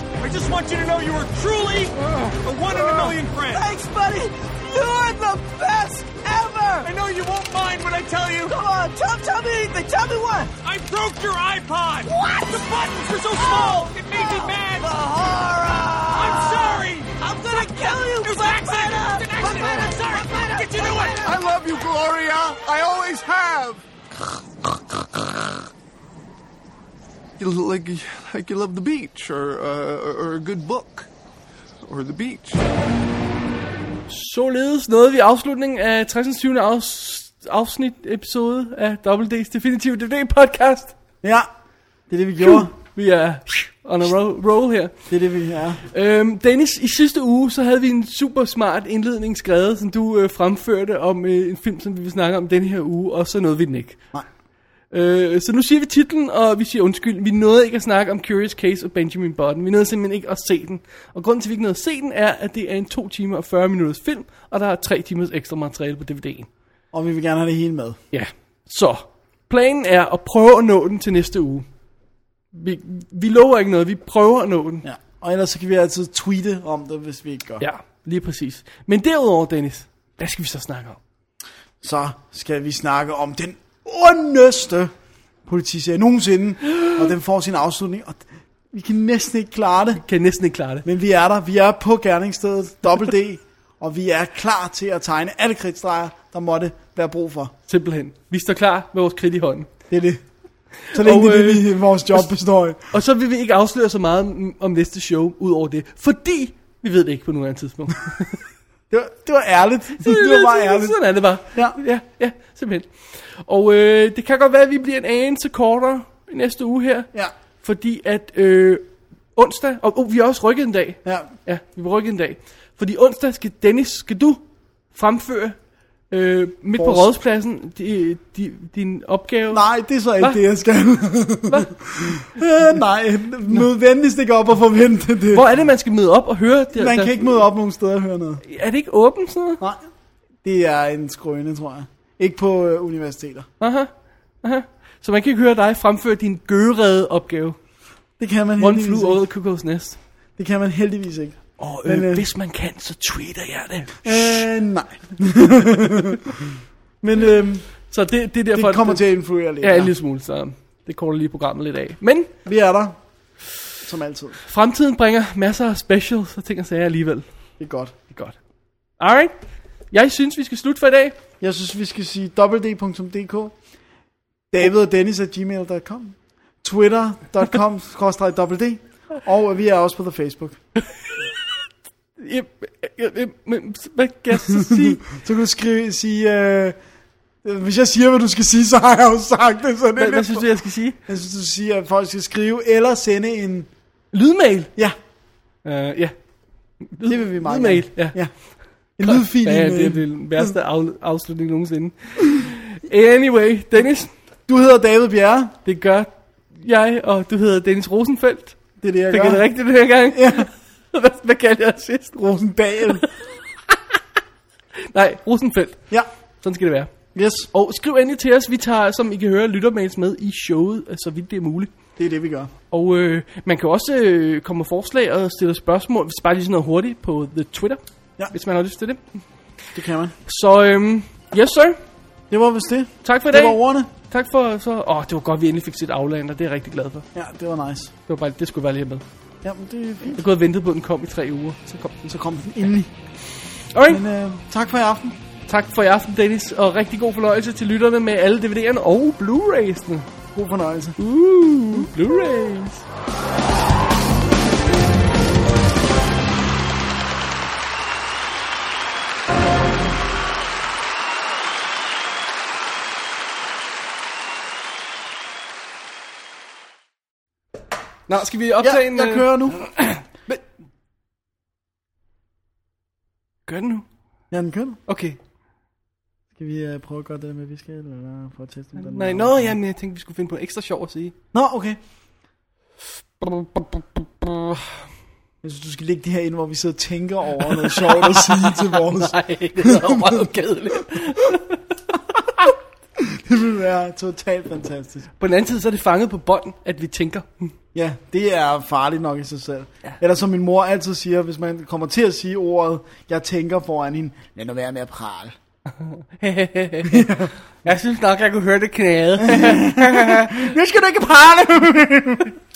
I just want you to know you are truly a one in a million friend. Thanks, buddy. You're the best ever. I know you won't mind when I tell you. Come on, tell, tell me anything. Tell me what. I broke your iPod. What? Oh. The buttons were so small. it made me mad. The horror. I'm sorry. I'm gonna kill you. It was an accident. It was an accident. Why did you do it? I love you, Gloria. I always have. You look like you- like you love the beach, or uh, or- or a good book, or the beach. Således nåede vi afslutningen af 60. 20. Afs- afsnit episode af WD's Definitive DVD podcast. Ja, det er det, vi gjorde. Vi er on a ro- roll her. Det er det, vi er. Øhm, Dennis, i sidste uge, så havde vi en super smart indledning skrevet, som du øh, fremførte om øh, en film, som vi vil snakke om denne her uge, og så nåede vi den ikke. Nej. Øh, så nu siger vi titlen, og vi siger undskyld. Vi nåede ikke at snakke om Curious Case og Benjamin Button. Vi nåede simpelthen ikke at se den. Og grunden til, at vi ikke nåede at se den, er, at det er en 2 timer og 40 minutters film, og der er 3 timers ekstra materiale på DVD'en. Og vi vil gerne have det hele med. Ja, så planen er at prøve at nå den til næste uge. Vi, vi lover ikke noget, vi prøver at nå den. Ja. Og ellers så kan vi altid tweete om det, hvis vi ikke gør. Ja, lige præcis. Men derudover, Dennis, hvad skal vi så snakke om? Så skal vi snakke om den ondeste politiserie nogensinde. Og den får sin afslutning, og vi kan næsten ikke klare det. Kan jeg næsten ikke klare det. Men vi er der. Vi er på gerningsstedet. Double D. og vi er klar til at tegne alle kridtstreger, der måtte være brug for. Simpelthen. Vi står klar med vores kridt i hånden. Det er det. Så længe Og, det er øh, det, vi, vores job består i. Og så vil vi ikke afsløre så meget om, om næste show, ud over det. Fordi vi ved det ikke på nuværende tidspunkt. Det var, det var ærligt. Det var bare ærligt. Sådan er det bare. Ja. ja, ja simpelthen. Og øh, det kan godt være, at vi bliver en anelse kortere i næste uge her. Ja. Fordi at øh, onsdag, og oh, vi har også rykket en dag. Ja. Ja, vi var rykket en dag. Fordi onsdag skal Dennis, skal du fremføre øh, midt på Vores- rådspladsen di, di, din opgave. Nej, det er så ikke Hva? det, jeg skal. Øh, Nej, mød venligst ikke op og forvente det. Hvor er det, man skal møde op og høre? Det, Man kan ikke møde op nogen steder og høre noget. Er det ikke åbent sådan noget? Nej, det er en skrøne, tror jeg. Ikke på øh, universiteter. Aha, aha. Så man kan ikke høre dig fremføre din gørede opgave. Det kan man One heldigvis flew over ikke. the cuckoo's nest. Det kan man heldigvis ikke. Og øh, Men, øh, hvis man kan, så tweeter jeg det. Øh, nej. Men øhm, Så det, det er derfor... det kommer til at influere lidt. Ja, en lille smule, så det korter lige programmet lidt af. Men Vi er der. Som altid. fremtiden bringer masser af specials og ting og sager alligevel. Det er godt. Det er godt. Alright. Jeg synes, vi skal slutte for i dag. Jeg synes, vi skal sige www.dk, David og Dennis at gmail.com, twitter.com, www, og vi er også på the Facebook. Jeg, jeg, jeg, men, hvad kan jeg så sige? Så kan du skrive, sige, øh, hvis jeg siger, hvad du skal sige, så har jeg jo sagt det, så det Hvad, er hvad lidt... synes du, jeg skal sige? Jeg synes, du siger, at folk skal skrive eller sende en... Lydmail? Ja, Uh, ja. Lyd, det vil vi meget Lydmail, gerne. ja. ja. En lydfil Ja, ja, det er den værste af, afslutning nogensinde. Anyway, Dennis, Du hedder David Bjerre. det gør jeg, og du hedder Dennis Rosenfeldt. Det er det, jeg Fik gør. jeg det rigtigt den her gang? Ja, Hvad, hvad kaldte jeg os sidst? Rosendal. Nej, Rosenfeldt. ja, Sådan skal det være. yes. Og skriv endelig til os. Vi tager, som I kan høre, lyttermails med i showet, øh, så vidt det er muligt. Det er det, vi gør. Og øh, man kan også øh, komme med forslag og stille spørgsmål, hvis bare lige sådan noget hurtigt på the Twitter, Ja. hvis man har lyst til det. Det kan man. Så øhm, yes sir, Det var vist det. tak for i Det dag. var ordene. Tak for så. Åh, det var godt, vi endelig fik set Outlander, det er jeg rigtig glad for. Ja, det var nice. Det, var bare, det skulle være lige med. Jamen, det er fint. Jeg kunne have ventet på, at den kom i tre uger. Så kom den. Så kom den endelig. Alright, Men øh, tak for i aften. tak for i aften, Dennis, og rigtig god fornøjelse til lytterne med alle DVD'erne og Blu-rays'ene. God fornøjelse. Uh, Blu-rays. Nå, skal vi Ja, optage en... jeg øh, kører nu. Gør den nu. Ja, den kører nu. Okay. Skal vi øh, prøve at gøre det der med, at vi skal, eller for at teste om den? Nej, er- nå, jamen, jeg tænkte, vi skulle finde på en ekstra sjov at sige. Nå, okay. Jeg synes, du skal lægge det her ind, hvor vi sidder og tænker over noget sjovt at sige til vores. Nej, det er meget kedeligt. Det ville være totalt fantastisk. På den anden side, så er det fanget på bånd, at vi tænker. "Hmm." Ja, det er farligt nok i sig selv. Ja. Eller som min mor altid siger, hvis man kommer til at sige ordet, jeg tænker foran hende, lad nu være med at prale. jeg synes nok, jeg kunne høre det knæde. Nu skal du ikke prale!